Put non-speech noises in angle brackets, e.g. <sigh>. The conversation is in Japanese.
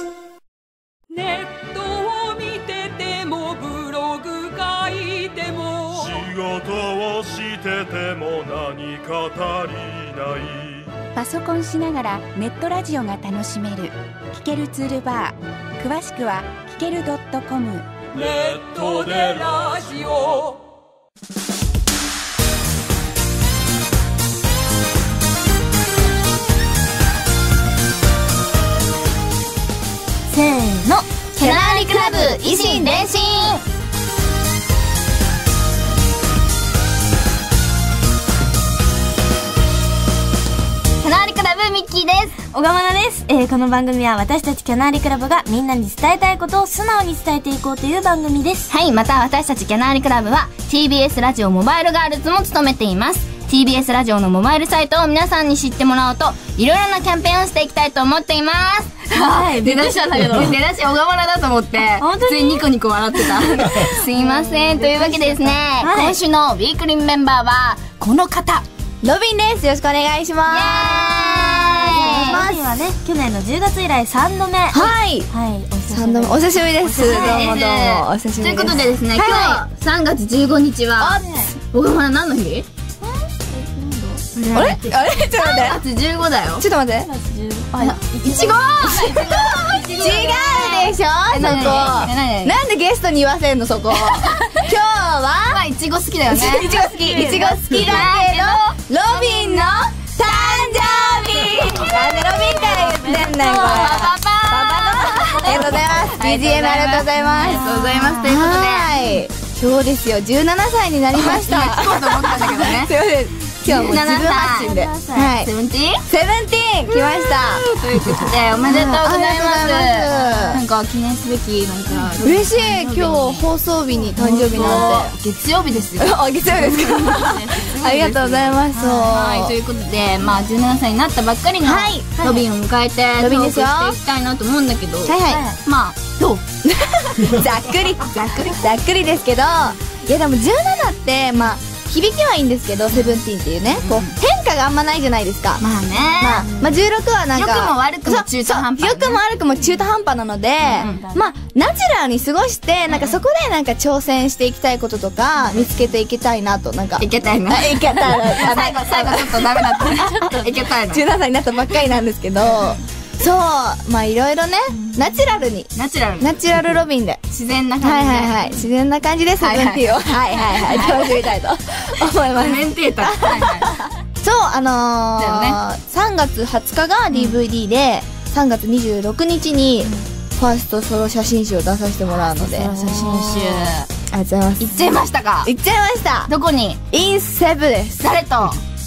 ネットを見ててもブログ書いても仕事をしてても何か足りない。パソコンしながらネットラジオが楽しめる。聞けるツールバー。詳しくは聞ける .com ネットでラジオせーの。キャナーリクラブ維新伝心キャナーリクラブミッキーです。小川菜です、えーこの番組は私たちキャナーリクラブがみんなに伝えたいことを素直に伝えていこうという番組です。はいまた私たちキャナーリクラブは TBS ラジオモバイルガールズも務めています TBS ラジオのモバイルサイトを皆さんに知ってもらおうといろいろなキャンペーンをしていきたいと思っています。はい。<laughs> 出だしなんだけど出だし小川原だと思って。本当に？ニコニコ笑ってた。<laughs> すいません。というわけでですね、はい。今週のウィークリーメンバーはこの方。ロビンです。よろしくお願いします。イエーイ。ロビンはね去年の10月以来3度目。はい。はい。はいお久しぶ三度り目お久しぶりです。どうもどうも。お久しぶりです。ということでですね、はい今日3月15日は小川原何の日？あれ？あれ？ちょっと待って。3月15だよ。ちょっと待って。あいちご？違うでしょ？そこ。なんでゲストに言わせんのそこ？<laughs> 今日は？まあいちご好きだよね。いちご好き。いちご好き。だけど、ロビンの誕生日。なんでロビンから言ってんねん、これ。パパありがとうございます。ありがとうござい BGM ます。ありがとうございます。ありがとうございます。ということで。はい。そうですよ、17歳になりました。聞こうと思ったんだけどね。<laughs> すいません。今日はもう自分発信で。17歳はい。セ。ブンティーンセブンティーン来ました。ということでおめでとうございます。なんか記念すべきなんか。嬉しい。今日放送日に誕生日なんて。月曜日ですよ。<laughs> あ月曜日ですか。ありがとうございます。はい、ということで、まあ、17歳になったばっかりのはい。ロビンを迎えてロビンですよ。していきたいなと思うんだけど、はいはい。まあどう？<laughs> ざっくり。ざっくり。ざっくりですけど。いやでも17ってまあ響きはいいんですけどセブンティーンっていうねこう変化があんまないじゃないですか。まあね、まあ、まあ、16はなんか良くも悪くも中途半端そう良くも悪くも中途半端なので、まあナチュラルに過ごしてなんかそこでなんか挑戦していきたいこととか見つけていきたいなとなんか。いけたいなあいけたら最後最後ちょっとダメだった。<laughs> いけたいな17歳になったばっかりなんですけどそう。まあいろいろね。ナチュラルに。ナチュラル。ナチュラルロビンで。自然なはい感じで。はいはい自然な感じでセブンティーンを。はいはいはい。楽しみたいと思い。ま <laughs> すコメンテーター。はいはい。そうあのだよね。ー3月20日が DVD で3月26日にファーストソロ写真集を出させてもらうので。ありがとう写真集。ございます。行っちゃいましたか？行っちゃいました。どこに？インセブです。誰と？